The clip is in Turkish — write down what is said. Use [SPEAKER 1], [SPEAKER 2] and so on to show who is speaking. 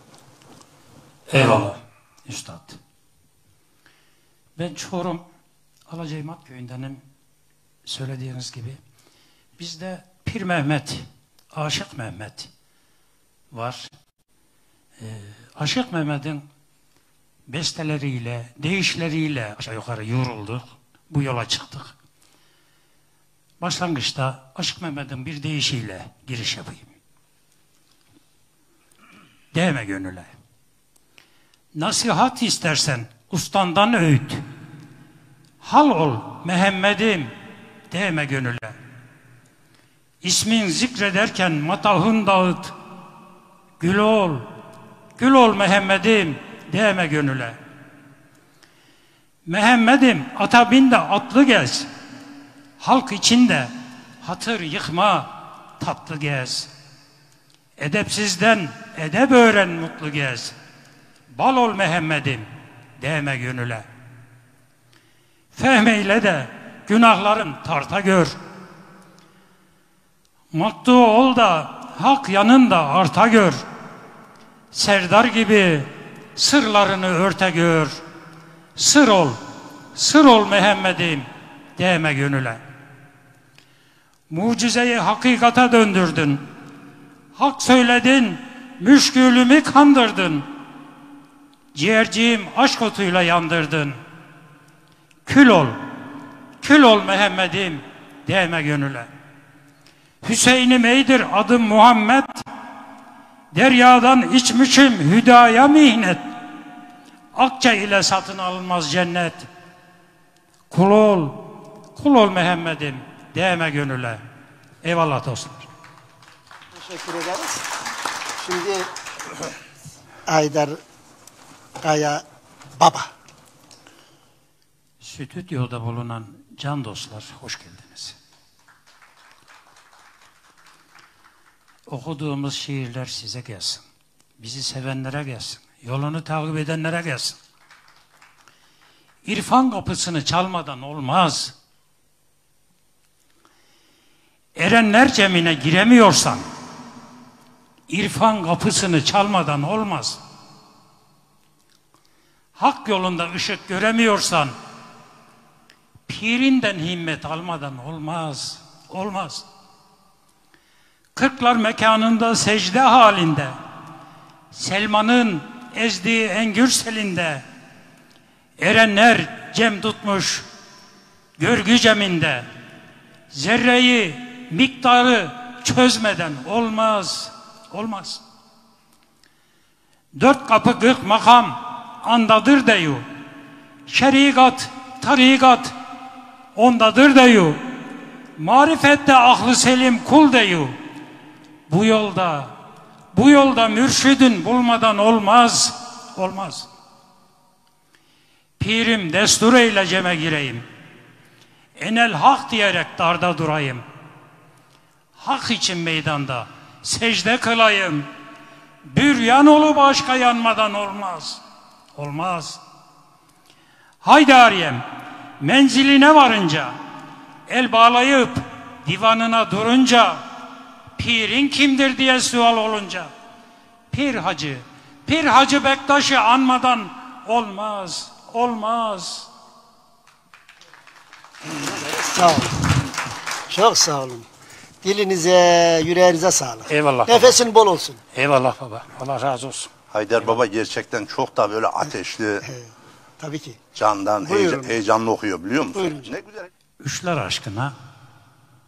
[SPEAKER 1] Eyvallah. Üstad. Ben Çorum Alacaymat köyündenim. Söylediğiniz gibi. Bizde Pir Mehmet, Aşık Mehmet var. Ee, Aşık Mehmet'in besteleriyle, değişleriyle aşağı yukarı yorulduk. Bu yola çıktık. Başlangıçta Aşık Mehmet'in bir deyişiyle giriş yapayım. Değme gönüle. Nasihat istersen ustandan öğüt. Hal ol Mehmet'im değme gönüle. İsmin zikrederken matahın dağıt. Gül ol, gül ol Mehmet'im değme gönüle. Mehmet'im ata bin de atlı gez. Halk içinde hatır yıkma tatlı gez. Edepsizden edep öğren mutlu gez. Bal ol Mehmet'im değme gönüle. Fehmeyle de günahların tarta gör. Mutlu ol da hak yanında arta gör. Serdar gibi sırlarını örte gör. Sır ol, sır ol Mehmet'im değme gönüle. Mucizeyi hakikata döndürdün. Hak söyledin, müşkülümü kandırdın. Ciğerciğim aşk otuyla yandırdın. Kül ol, kül ol Mehmet'im değme gönüle. Hüseyin'im eydir adım Muhammed. Deryadan içmişim hüdaya mihnet. Akça ile satın alınmaz cennet. Kul ol, kul ol Mehmet'im değme gönüle. Eyvallah dostlar.
[SPEAKER 2] Teşekkür ederiz. Şimdi Haydar Kaya Baba.
[SPEAKER 1] Stüdyoda bulunan can dostlar hoş geldiniz. Okuduğumuz şiirler size gelsin. Bizi sevenlere gelsin. Yolunu takip edenlere gelsin. İrfan kapısını çalmadan olmaz. Erenler cemine giremiyorsan, irfan kapısını çalmadan olmaz. Hak yolunda ışık göremiyorsan, pirinden himmet almadan olmaz. Olmaz. Kırklar mekanında secde halinde, Selman'ın ezdiği engür selinde, erenler cem tutmuş, görgü ceminde, zerreyi, miktarı çözmeden olmaz, olmaz. Dört kapı kırk makam andadır deyu, şerikat, tarikat ondadır deyu, marifette ahlı selim kul deyu, bu yolda, bu yolda mürşidin bulmadan olmaz, olmaz. Pirim destur eyle ceme gireyim. Enel hak diyerek darda durayım. Hak için meydanda secde kılayım. Büryan olup aşka yanmadan olmaz. Olmaz. Haydi Ariyem, menziline varınca, el bağlayıp divanına durunca, pirin kimdir diye sual olunca, pir hacı, pir hacı Bektaş'ı anmadan olmaz, olmaz.
[SPEAKER 2] Sağ olun. Çok sağ olun. Dilinize, yüreğinize sağlık.
[SPEAKER 1] Eyvallah.
[SPEAKER 2] Nefesin bol olsun.
[SPEAKER 1] Eyvallah baba, Allah razı olsun.
[SPEAKER 3] Haydar Baba gerçekten çok da böyle ateşli,
[SPEAKER 2] tabii ki.
[SPEAKER 3] candan,
[SPEAKER 2] Buyurun.
[SPEAKER 3] heyecan, heyecanlı okuyor biliyor musun?
[SPEAKER 2] Buyurun.
[SPEAKER 3] Ne güzel.
[SPEAKER 1] Üçler aşkına